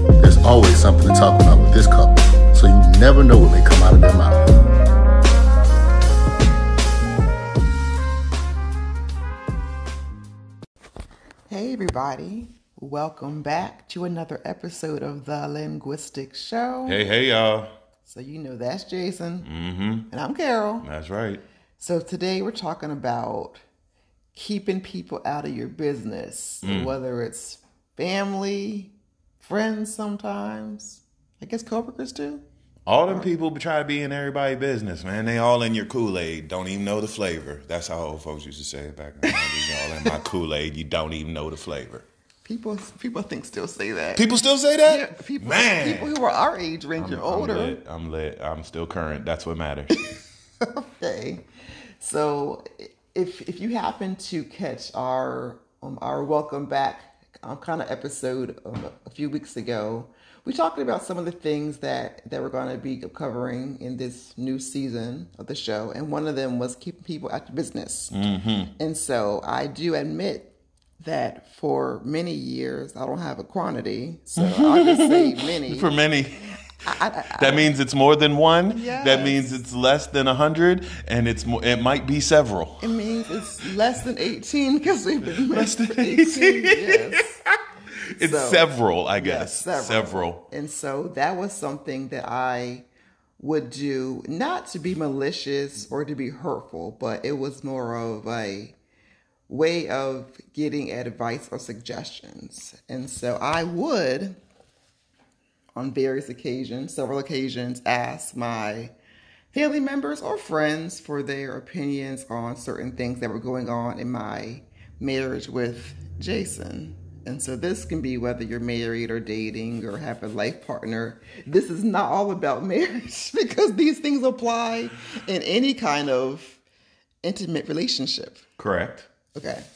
There's always something to talk about with this couple, so you never know what may come out of their mouth. Hey, everybody. Welcome back to another episode of the Linguistics Show. Hey, hey, y'all. So, you know, that's Jason. Mm-hmm. And I'm Karal. That's right. So, today we're talking about keeping people out of your business, Mm. whether it's family, friends sometimes, I guess coworkers too. All them people try to be in everybody's business, man. They all in your Kool Aid, don't even know the flavor. That's how old folks used to say it back in the 90s. Y'all in my Kool Aid, you don't even know the flavor. People, people think still say that. People still say that? yeah, people, man. people who are our age range or I'm older. lit. I'm lit. I'm still current. That's what matters. Okay, so if if you happen to catch our um, our welcome back um, kind of episode um, a few weeks ago, we talked about some of the things that that we're going to be covering in this new season of the show, and one of them was keeping people at the business. Mm-hmm. And so I do admit that for many years I don't have a quantity, so I'll just say many. For many. that means it's more than one. That means it's less than a hundred, and it's more, it might be several. It means it's less than 18 because we've been Less than than 18 years. It's So, several, I Yes, guess. several. several. And so that was something that I would do, not to be malicious or to be hurtful, but it was more of a way of getting advice or suggestions. And so I would, on various occasions, several occasions, ask my family members or friends for their opinions on certain things that were going on in my marriage with Jason. And so this can be whether you're married or dating or have a life partner. This is not all about marriage because these things apply in any kind of intimate relationship. Correct. Okay.